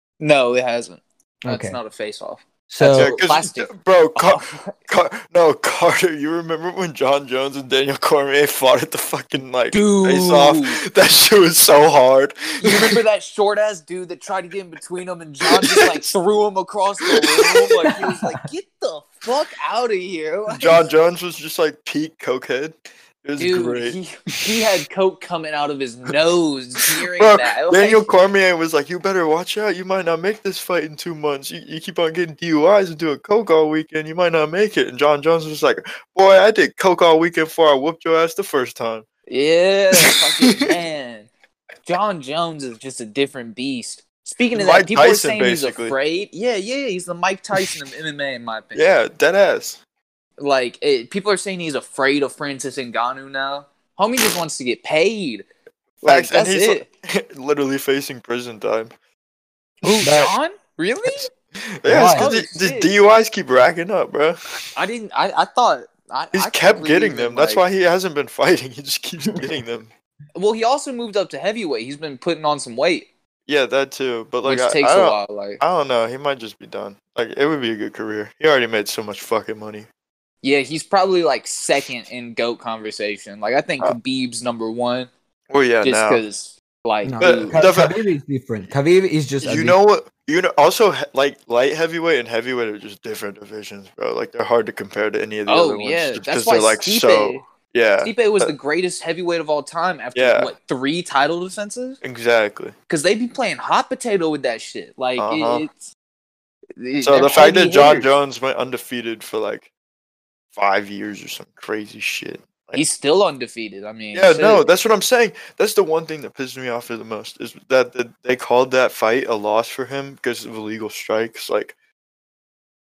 No, it hasn't. That's Okay. not a face off. So Yeah, 'cause- plastic. Oh. bro, Car- Car- no Carter. You remember when John Jones and Daniel Cormier fought at the fucking like Dude, face off? That shit was so hard. you remember that short ass dude that tried to get in between him and John just like threw him across the room? Like he was like, "Get the fuck out of here!" John Jones was just like peak cokehead. It was Dude, great. He, he had coke coming out of his nose during Bro, that. Like, Daniel Cormier was like, "You better watch out. You might not make this fight in two months. You, you keep on getting DUIs and doing coke all weekend. You might not make it." And John Jones was like, "Boy, I did coke all weekend before I whooped your ass the first time." Yeah, fucking man. John Jones is just a different beast. Speaking of Mike that, people are Tyson, saying he's basically. afraid. Yeah, yeah, he's the Mike Tyson of MMA in my opinion. Yeah, dead ass. Like it, people are saying he's afraid of Francis Ngannou now. Homie just wants to get paid. Like Facts, and that's he's, like, it. literally facing prison time. Who, That- John? Really? Yeah, it's 'cause Holy it- these shit. DUIs keep racking up, bro. I didn't. I, I thought I, He's I couldn't kept believe getting it, them. That's like- why he hasn't been fighting. He just keeps getting them. Well, he also moved up to heavyweight. He's been putting on some weight, Yeah, that too. But like, which I, takes I a don't, while. Like, I don't know. He might just be done. Like, it would be a good career. He already made so much fucking money. yeah, he's probably like second in goat conversation. Like, I think Khabib's number one. Well, Uh, yeah, just now. because like oh, No, But- dude, Ka- the fa- Khabib is different. Khabib is just a you big- know what? You know, also he- like light heavyweight and heavyweight are just different divisions, bro. Like they're hard to compare to any of the oh other ones. yeah just that's 'cause why they're like Stipe, so. Yeah, Stipe was Uh, the greatest heavyweight of all time after Yeah. what three title defenses exactly. because they be playing hot potato with that shit like it- Uh-huh. it's it- So they're the fact heavy that John hitters. Jones went undefeated for like five years or some crazy shit. like- he's still undefeated I mean Yeah, shit. no, that's what I'm saying. That's the one thing that pisses me off the most is that the, they called that fight a loss for him because of illegal strikes. Like,